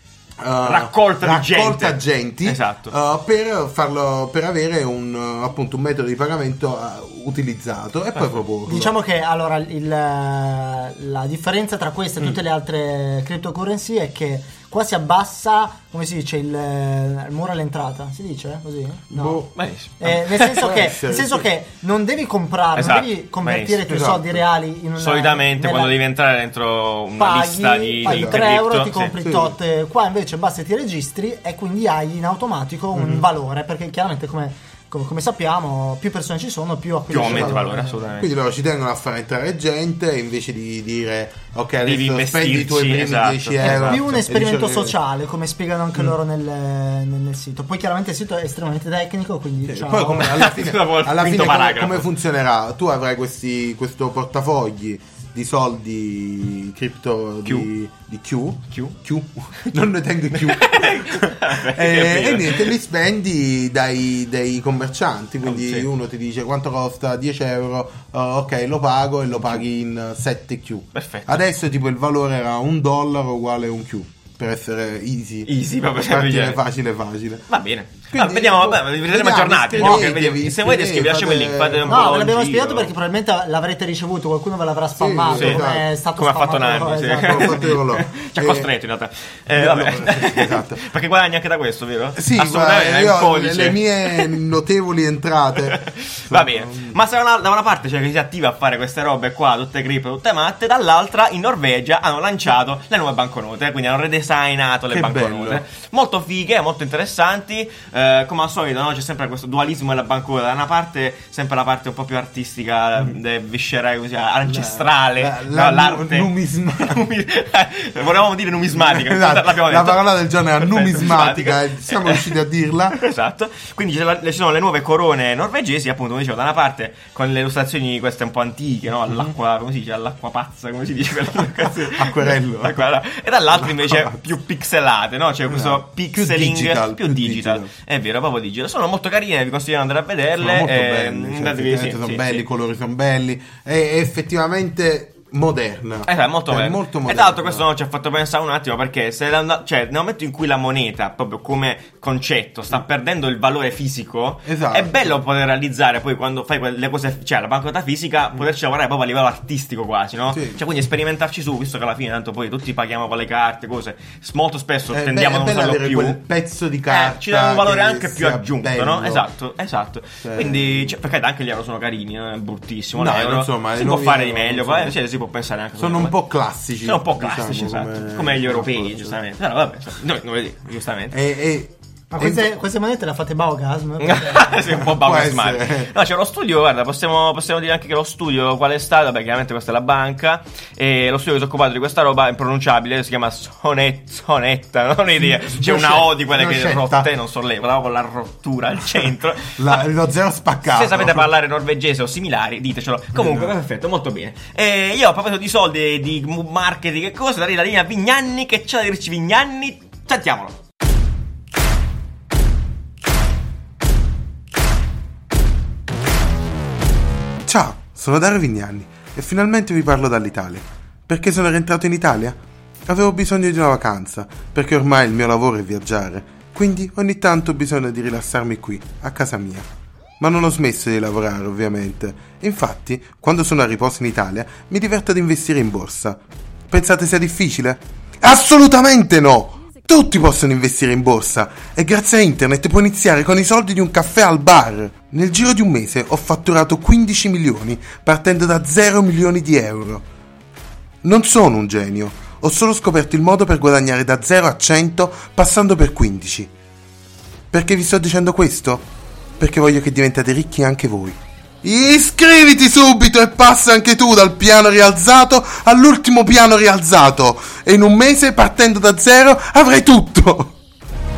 eh, Raccolta di gente. raccolta agenti Esatto. eh, per, farlo, per avere un, eh, appunto un metodo di pagamento eh, utilizzato e poi proporlo Diciamo che allora il- eh, la differenza tra queste e Mm. tutte le altre cryptocurrency è che qua si abbassa, come si dice, il, il muro all'entrata. Si dice così? No. Boh. Benissimo. Eh, nel senso, Può che, essere, nel senso sì. che non devi comprare, Esatto, non devi convertire i tuoi esatto. soldi reali in una Solitamente nella- quando devi entrare dentro una paghi, lista di, paghi di 3 euro cripto, ti sì. compri Sì. tot eh, qua invece basta che ti registri e quindi hai in automatico un Mm-hmm. valore perché chiaramente come, come- come sappiamo più persone ci sono più più acquisisci aumenta il valore, assolutamente. Quindi loro ci tengono a far entrare gente invece di dire ok Devi adesso spendi i tuoi investirci, primi esatto, 10 esatto. euro. È Eh, più un E esperimento diciamo che- Mm. sociale, come spiegano anche loro nel, nel- nel sito. Poi chiaramente il sito è estremamente tecnico, quindi Sì, diciamo- Poi come, alla fine, Dopo il alla fine quinto come, paragrafo. come funzionerà? Tu avrai questi, questo portafogli di soldi cripto di, di Q. Q. Non ne tengo più. Eh, e, e niente, li spendi dai, dai commercianti. Quindi Oh, sì. uno ti dice quanto costa 10 euro. eh, ok, lo pago e lo paghi in 7 Q. Perfetto. Adesso tipo il valore era un dollaro uguale a un Q. Per essere easy. Easy, proprio per facile, vedere. facile, facile. Va bene. Quindi, Ah, vediamo, boh, beh, vi vedremo vediamo, aggiornati. iscrivetevi, no? Che vediamo- Se voi descrivi, lasciamo il link. Fate un po' No, ve un l'abbiamo giro. spiegato perché probabilmente l'avrete ricevuto, qualcuno ve l'avrà spammato. sì, come, esatto. è stato Come ha fatto spammato, Nanni, sì. esatto. Come ha fatto io, no. Ci ha Eh, costretto in realtà. Eh, eh, vabbè. no, esatto. perché guadagni anche da questo, vero? Sì, Assolutamente, guarda, è un io- codice. le mie notevoli entrate. Va bene, ma se una- da una parte c'è chi si attiva a fare queste robe qua, tutte grippe, tutte matte, dall'altra in Norvegia hanno lanciato le nuove banconote, quindi hanno redesignato le Che banconote. bello. Molto fighe, molto interessanti, eh, come al solito no? c'è sempre questo dualismo della banconota, da una parte sempre la parte un po' più artistica, eh, viscerale, così, ancestrale, Mm. La- no, la- l'arte. numismatica. Numi- eh, Volevamo dire numismatica, Esatto, l'abbiamo la detto. parola del giorno era Perfetto, numismatica, e siamo riusciti a dirla. Esatto, quindi ci sono- ci sono le nuove corone norvegesi, appunto, come dicevo, da una parte con le illustrazioni queste un po' antiche, no? Mm-hmm. All'acqua, come si dice? All'acqua pazza, come si dice? Quella- Acquerello. L'acqua- no. E dall'altra invece L'acqua più pixelate, no? C'è questo Esatto. Più pixeling digital, più più digital. digital. È vero, proprio digital. Sono molto carine, vi consiglio di andare a Sono vederle. molto eh, belli, cioè, andatevi- sì, effettivamente sono sì, belli, sì. i colori sono belli. E effettivamente moderna. Eh, è molto bello. e moderna. tra l'altro questo no, ci ha fatto pensare un attimo perché se la- cioè, nel momento in cui la moneta, proprio come concetto, sta perdendo il valore fisico, Esatto. è bello poter realizzare poi quando fai quelle- le cose, cioè la banconota fisica, poterci lavorare proprio a livello artistico quasi, no? Mm. Sì. Cioè quindi sperimentarci su, visto che alla fine tanto poi tutti paghiamo con le carte, cose, S- molto spesso È tendiamo a be- Eh, non è bello usarlo avere più. quel pezzo di carta Eh, ci dà un valore che anche più sia aggiunto, bello. no? Esatto, esatto. Cioè- Quindi, cioè, perché anche gli euro sono carini, non è bruttissimo. No, l'euro. insomma, si i può nuovi fare di euro, meglio, insomma. eh, cioè, si può pensare anche Sono come- un po' classici. sono un po' diciamo, classici, esatto. Come, come- gli europei, come- giustamente. Però vabbè, insomma, noi, noi vedi, giustamente. E, e- Ma e- queste, queste monete le ha fatte Baugasm? Perché- Sei un po' Può baugasmare. essere. No, c'è lo studio, guarda, possiamo, possiamo dire anche che lo studio qual è stato, vabbè, chiaramente questa è la banca. E lo studio che si è occupato di questa roba è impronunciabile, si chiama Sonet, Sonetta, non ho idea. C'è una O di quelle che Snoscetta. rotte, non so lei, però con la rottura al centro. la- lo zero spaccato. Se sapete parlare norvegese o similari, ditecelo. Comunque, perfetto, molto bene. E io a proposito di soldi, di mu- marketing e cose, darei la linea a Vignanni che c'è da dirci Vignanni. Sentiamolo. Ciao, sono Dario Vignani e finalmente vi parlo dall'Italia. Perché sono rientrato in Italia? Avevo bisogno di una vacanza, perché ormai il mio lavoro è viaggiare, quindi ogni tanto ho bisogno di rilassarmi qui, a casa mia. Ma non ho smesso di lavorare, ovviamente. Infatti, quando sono a riposo in Italia, mi diverto ad investire in borsa. Pensate sia difficile? Assolutamente no! Tutti possono investire in borsa e grazie a internet puoi iniziare con i soldi di un caffè al bar. Nel giro di un mese ho fatturato 15 milioni partendo da 0 milioni di euro. Non sono un genio, ho solo scoperto il modo per guadagnare da 0 a 100 passando per 15. Perché vi sto dicendo questo? Perché voglio che diventate ricchi anche voi. Iscriviti subito e passa anche tu dal piano rialzato all'ultimo piano rialzato. E in un mese, partendo da zero, avrai tutto.